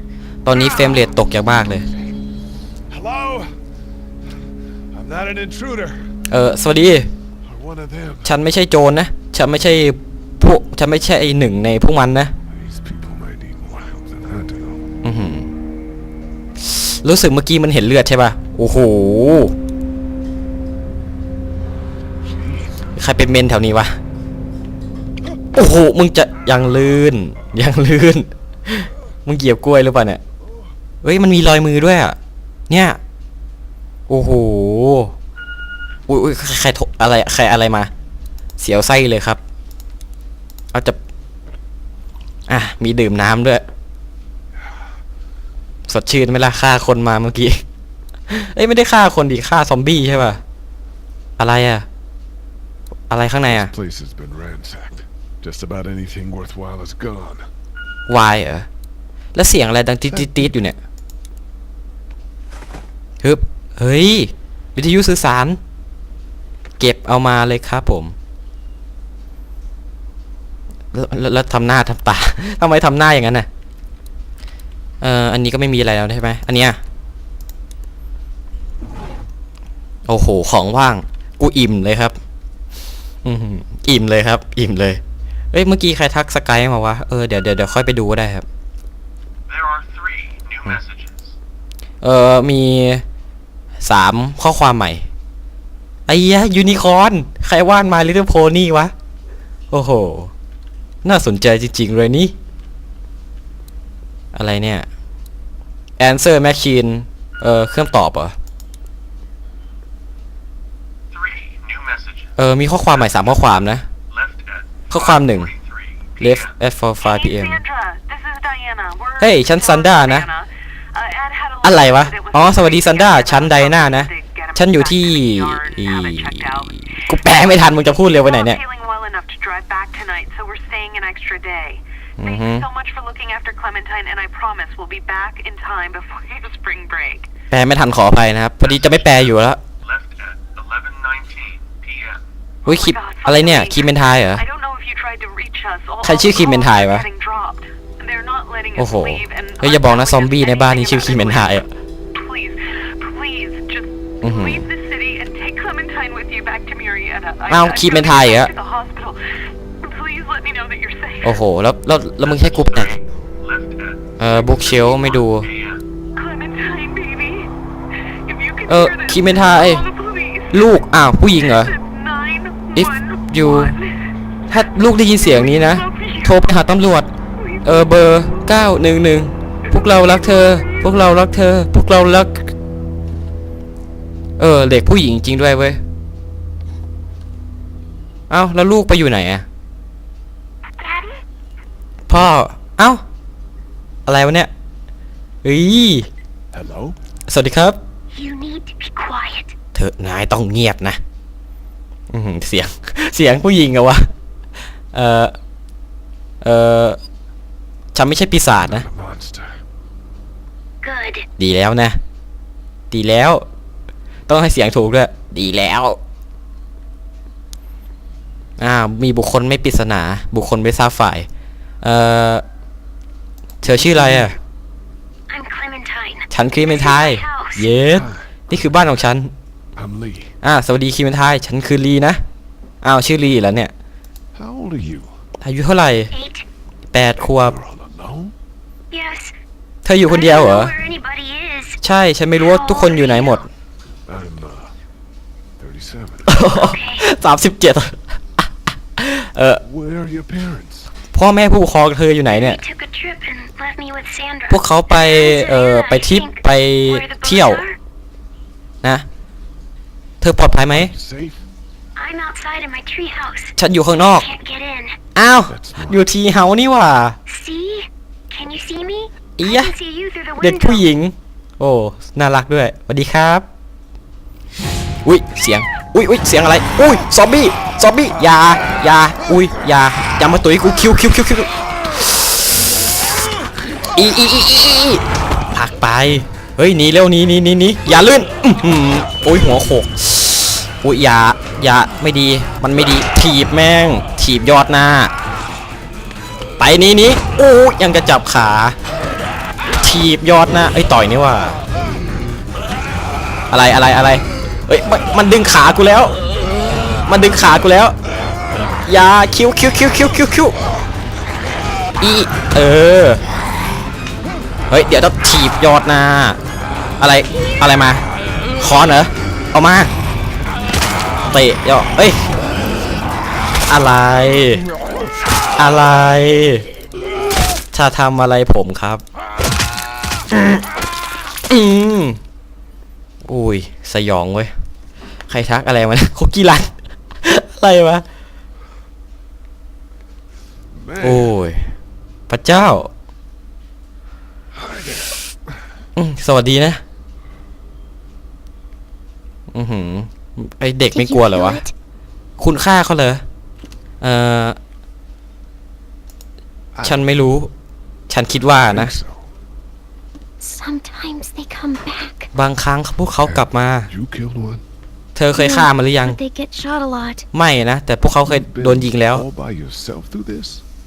ตอนนี้เฟรมเรทตกอย่างมากเลย Hello? I'm not an intruder. เออสวัสดี Or one of them. ฉันไม่ใช่โจรนะ ฉันไม่ใช่พวก ฉันไม่ใช่หนึ่งในพวกมันนะ These people might need more help than I do. อือหือรู้สึกเมื่อกี้มันเห็นเลือดใช่ป่ะ โอ้โห ใครเป็นเมนแถวนี้วะ โอ้โห มึงจะยังลื่น ยังลื่น มึงเหยียบกล้วยหรือเปล่าเนี่ย เฮ้ย มันมีรอยมือด้วยอะ เนี่ย โอ้โหอุ้ยใครทรอะไร ใครอะไรมา เสียวไส้เลยครับ เอาจะ อะ มีดื่มน้ำด้วย สดชื่นไหมล่ะฆ่าคนมาเมื่อกี้ เอ้ย ไม่ได้ฆ่าคนดิ ฆ่าซอมบี้ใช่ป่ะ อะไรอะ อะไรข้างในอะ Just about anything worthwhile is gone. วายเหรอ แล้วเสียงอะไรดังติดติดติดอยู่เนี่ยฮึบเฮ้ย วิทยุสื่อสาร เก็บเอามาเลยครับผม แล้วแล้วทำหน้าทำตา ทำไมทำหน้าอย่างนั้นน่ะ เอ่อ อันนี้ก็ไม่มีอะไรแล้วใช่ไหม อันเนี้ย โอ้โห ของว่าง กูอิ่มเลยครับ อือหืออิ่มเลยครับ อิ่มเลย เอ้ยเมื่อกี้ใครทักสกายมาวะเออเดี๋ยวเดี๋ยวเดี๋ยวค่อยไปดูก็ได้ครับ There are three new messages. เออมีสามข้อความใหม่ไอ้ยะยูนิคอร์นใครวาดมาลิตเติ้ลโพนี่วะ โอ้โห น่าสนใจจริง ๆ เลยนี่ อะไรเนี่ย answer machine เออเครื่องตอบเหรอ Three new messages. เออมีข้อความใหม่สามข้อความนะ Left at ข้อความหนึ่ง43 left PM. at 4 5 p.m. Sandra, this is Diana. We're เฮ้ย ฉันซันด้านะ Diana. Uh, Ed had a อะไรวะ letter that was อ๋อ สวัสดีซันด้า ฉันไดนานะ to get him ฉันอยู่ back ที่ to the yard and อี have it checked out. กูแปลไม่ทัน มึงจะพูดเร็วไปไหน We're เนี่ย not feeling well enough to drive back tonight, so we're staying an extra day. Thank Mhm. you so much for looking after Clementine, and I promise we'll be back in time before your spring break. แปลไม่ทันขออภัยนะครับ พอดีจะไม่แปลอยู่แล้ว Left at 11:19 p.m. เฮ้ย Oh คิด my God, อะไรเนี่ย finally. คีเมนไทยเหรอ I don't know if you tried to reach us. All, ใครชื่อ all คีเมนไทย calls are วะ getting dropped. They're not letting us โอ้โห leave, and เฮ้ยอย่าบอกนะ I'm ซอมบี้ในบ้านนี้ anything ชื่อคีเมนไทยอะ Please, please, just Mhm. leave the city and take Clementine with you back to Murrieta. I- อ้าว I คีเมน gotta ไทย get เหรอ back to the hospital. Please let me know that you're safe. โอ้โห แล้วแล้วแล้วมึงใช้กรุ๊ปไหน Left at เออบุ๊กเชลไม่ดู a.m. Clementine, baby. If you can เออ hear this, คีเมนไทย call the police. ลูก อ้าว ผู้หญิงเหรอ It's If 911. you ถ้าลูกได้ยินเสียงนี้นะ โทรไปหาตำรวจ เออเบอร์ 911 พวกเรารักเธอ พวกเรารักเธอ พวกเรารัก เออเด็กผู้หญิงจริงด้วยเว้ย เอ้าแล้วลูกไปอยู่ไหนอะพ่อ เอ้า อะไรวะเนี่ยเฮ้ย Hello? สวัสดีครับ You need to be quiet. เธอนายต้องเงียบนะอือหือ เสียง เสียงผู้หญิงอะวะ เออเออฉันไม่ใช่ปีศาจนะ A monster. Good. ดีแล้วนะ ดีแล้ว ต้องให้เสียงถูกด้วย ดีแล้ว อ่า มีบุคคลไม่ปริศนา บุคคลไม่ทราบฝ่าย เอ่อเธอชื่ออะไรอะ I'm Clementine. ฉันครีเมนไทยเยสนี่คือบ้านของฉัน I'm Lee. อ่าสวัสดีครีเมนไทยฉันคือลีนะอ้าวชื่อลีแล้วเนี่ย How old are you? อายุเท่าไหร่ Eight. แปดขวบ You're all alone? Yes. เธออยู่คนเดียวเหรอ I don't know where anybody is. ใช่ฉันไม่รู้ว่าทุกคนอยู่ไหนหมด I'm, uh, 37. สามสิบเจ็ดเออ Where are your parents? พ่อแม่ผู้ปกครองเธออยู่ไหนเนี่ย They took a trip and left me with Sandra. พวกเขาไปเอ่อไปทริปไปเที่ยวนะ เธอปลอดภัยไหม Safe? I'm outside in my treehouse. ฉันอยู่ข้างนอก Can't get in. อ้าว That's not- อยู่ทีเฮานี่หว่า See? Can you see me? อี I ยะ can see you through the เด็ก window. ผู้หญิง โอ้ น่ารักด้วยสวัสดีครับ อุ้ย เสียง อุ้ยอุ้ยเสียงอะไร อุ้ย ซอมบี้ ซอมบี้ อย่า อย่า อุ้ย อย่า อย่ามาตุยกูคิวคิวคิวคิวอีอีอีอีอีผลักไป เฮ้ยหนีเร็วหนีหนีหนีหนีอย่าลื่นโอ้ยหัวโขกอุ้ยอย่าอย่าไม่ดีมันไม่ดีถีบแม่ง ถีบยอดหน้า ไปนี้นี้โอ้ยังจะจับขา ถีบยอดหน้าเอ้ต่อยนี่ว่า อะไรอะไรอะไรเอ้ยมันดึงขากูแล้ว มันดึงขากูแล้ว อย่าคิวคิวคิวคิวคิวคิวอีเออ เฮ้ย เดี๋ยวต้องถีบยอดหน้า อะไร อะไรมา คอนเหรอ เอามา เตะยอดเอ้ย อะไร อะไร ถ้าทำอะไรผมครับ อืมอุ้ย สยองเว้ย ใครทักอะไรมาเนี่ยคุกกี้รัน อะไรวะ Man, โอ้ย พระเจ้าอืม สวัสดีนะ อือหือ ไอเด็กไม่ Did กลัว you เหรอ feel วะ it? คุณค่าเขาเหรอ เอ่อฉันไม่รู้ ฉันคิดว่า I นะ think so. Sometimes they come back. บางครั้งพวกเขากลับมา You killed one? เธอเคยฆ่ามันหรือยัง But they get shot a lot. ไม่นะ แต่พวกเขาเคย You've โดนยิงแล้ว all by yourself through this?